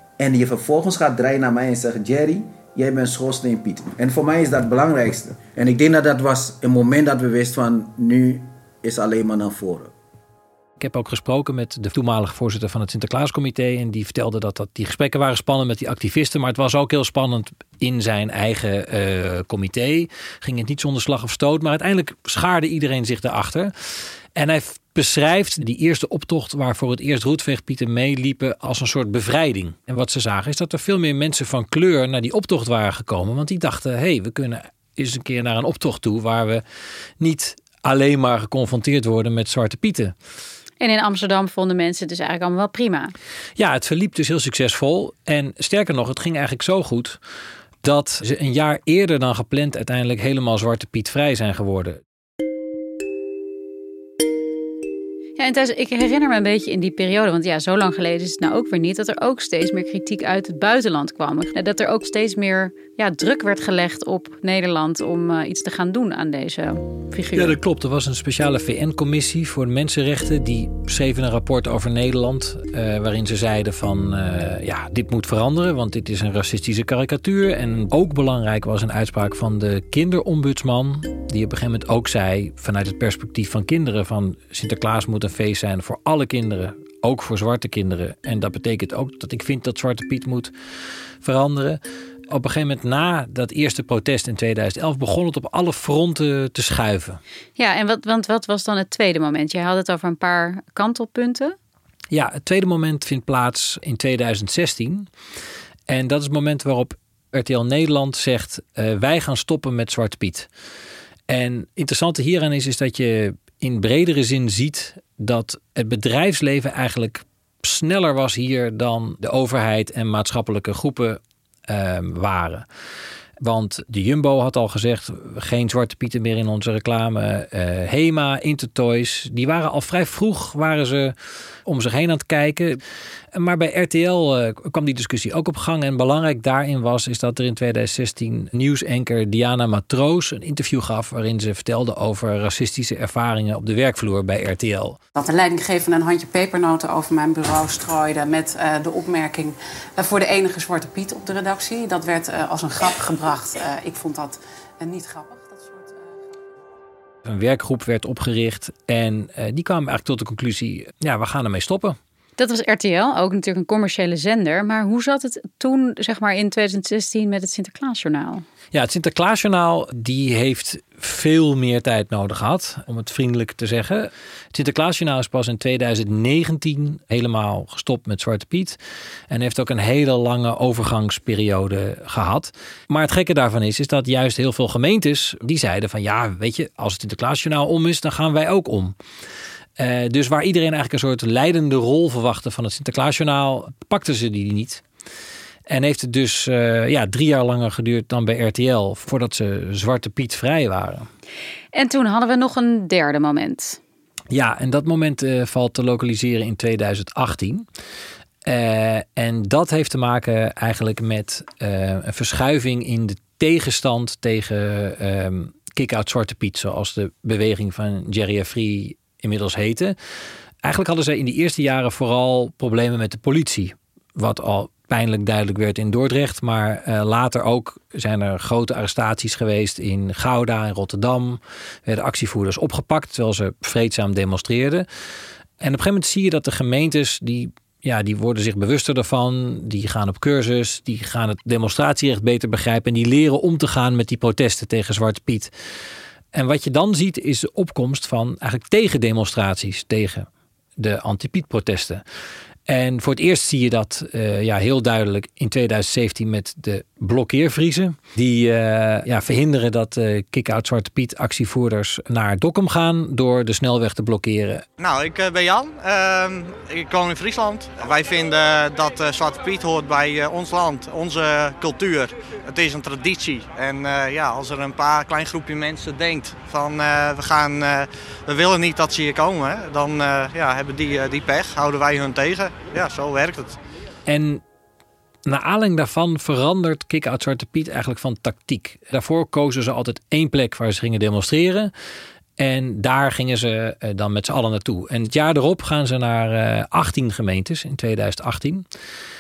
En je vervolgens gaat draaien naar mij en zegt Jerry, jij bent schoorsteenpiet. En voor mij is dat het belangrijkste. En ik denk dat dat was een moment dat we wisten van nu is alleen maar naar voren. Ik heb ook gesproken met de toenmalige voorzitter van het Sinterklaascomité. En die vertelde dat, dat die gesprekken waren spannend met die activisten. Maar het was ook heel spannend in zijn eigen uh, comité. Ging het niet zonder slag of stoot. Maar uiteindelijk schaarde iedereen zich erachter. En hij beschrijft die eerste optocht waarvoor het eerst roetveegpieten meeliepen als een soort bevrijding. En wat ze zagen is dat er veel meer mensen van kleur naar die optocht waren gekomen. Want die dachten, hé, hey, we kunnen eens een keer naar een optocht toe waar we niet alleen maar geconfronteerd worden met zwarte pieten. En in Amsterdam vonden mensen het dus eigenlijk allemaal wel prima. Ja, het verliep dus heel succesvol. En sterker nog, het ging eigenlijk zo goed dat ze een jaar eerder dan gepland uiteindelijk helemaal Zwarte Piet vrij zijn geworden. Ja, en ik herinner me een beetje in die periode, want ja, zo lang geleden is het nou ook weer niet, dat er ook steeds meer kritiek uit het buitenland kwam. Dat er ook steeds meer ja, druk werd gelegd op Nederland om uh, iets te gaan doen aan deze figuur. Ja, dat klopt. Er was een speciale VN-commissie voor mensenrechten. Die schreven een rapport over Nederland. Uh, waarin ze zeiden van uh, ja, dit moet veranderen. Want dit is een racistische karikatuur. En ook belangrijk was een uitspraak van de kinderombudsman. Die op een gegeven moment ook zei vanuit het perspectief van kinderen. Van Sinterklaas moet een feest zijn voor alle kinderen. Ook voor zwarte kinderen. En dat betekent ook dat ik vind dat Zwarte Piet moet veranderen op een gegeven moment na dat eerste protest in 2011 begon het op alle fronten te schuiven. Ja, en wat, want wat was dan het tweede moment? Je had het over een paar kantelpunten. Ja, het tweede moment vindt plaats in 2016. En dat is het moment waarop RTL Nederland zegt: uh, wij gaan stoppen met Zwarte Piet. En interessante hieraan is, is dat je in bredere zin ziet dat het bedrijfsleven eigenlijk sneller was hier dan de overheid en maatschappelijke groepen waren. Want de Jumbo had al gezegd: geen zwarte pieten meer in onze reclame. Uh, Hema, Intertoys, die waren al vrij vroeg waren ze om zich heen aan het kijken. Maar bij RTL uh, eh, kwam die discussie ook op gang. En belangrijk daarin was is dat er in 2016 nieuwsanker Diana Matroos een interview gaf waarin ze vertelde over racistische ervaringen op de werkvloer bij RTL. Dat de leidinggevende een handje pepernoten over mijn bureau strooide met uh, de opmerking uh, voor de enige zwarte Piet op de redactie. Dat werd als een grap gebracht. ik vond dat niet grappig. Een werkgroep werd opgericht en die kwam eigenlijk tot de conclusie: ja, we gaan ermee stoppen. Dat was RTL, ook natuurlijk een commerciële zender. Maar hoe zat het toen, zeg maar in 2016, met het Sinterklaasjournaal? Ja, het Sinterklaasjournaal die heeft veel meer tijd nodig gehad, om het vriendelijk te zeggen. Het Sinterklaasjournaal is pas in 2019 helemaal gestopt met Zwarte Piet. En heeft ook een hele lange overgangsperiode gehad. Maar het gekke daarvan is, is dat juist heel veel gemeentes die zeiden van ja, weet je, als het Sinterklaasjournaal om is, dan gaan wij ook om. Uh, dus waar iedereen eigenlijk een soort leidende rol verwachtte van het Sinterklaasjournaal, pakten ze die niet. En heeft het dus uh, ja, drie jaar langer geduurd dan bij RTL voordat ze Zwarte Piet vrij waren. En toen hadden we nog een derde moment. Ja, en dat moment uh, valt te lokaliseren in 2018. Uh, en dat heeft te maken eigenlijk met een verschuiving in de tegenstand tegen kick-out Zwarte Piet, zoals de beweging van Jerry Free inmiddels heette. Eigenlijk hadden ze in die eerste jaren vooral problemen met de politie. Wat al pijnlijk duidelijk werd in Dordrecht. Maar uh, later ook zijn er grote arrestaties geweest in Gouda en Rotterdam. Werden actievoerders opgepakt terwijl ze vreedzaam demonstreerden. En op een gegeven moment zie je dat de gemeentes die ja, die worden zich bewuster daarvan. Die gaan op cursus. Die gaan het demonstratierecht beter begrijpen. En die leren om te gaan met die protesten tegen Zwarte Piet. En wat je dan ziet is de opkomst van eigenlijk tegendemonstraties tegen de anti-Piet-protesten. En voor het eerst zie je dat uh, ja, heel duidelijk in 2017 met de blokkeervriezen. Die uh, ja, verhinderen dat uh, Kick-Out Zwarte Piet actievoerders naar Dokkum gaan door de snelweg te blokkeren. Nou, ik ben Jan. Ehm, ik woon in Friesland. Wij vinden dat Zwarte Piet hoort bij ons land, onze cultuur. Het is een traditie. En ja, als er een paar klein groepje mensen denkt van we, gaan, we willen niet dat ze hier komen, dan ja, hebben die, die pech, houden wij hun tegen. Ja, zo werkt het. En naar aanleiding daarvan verandert Kick-Out Zwarte Piet eigenlijk van tactiek. Daarvoor kozen ze altijd één plek waar ze gingen demonstreren. En daar gingen ze eh, dan met z'n allen naartoe. En het jaar erop gaan ze naar 18 eh, gemeentes in 2018.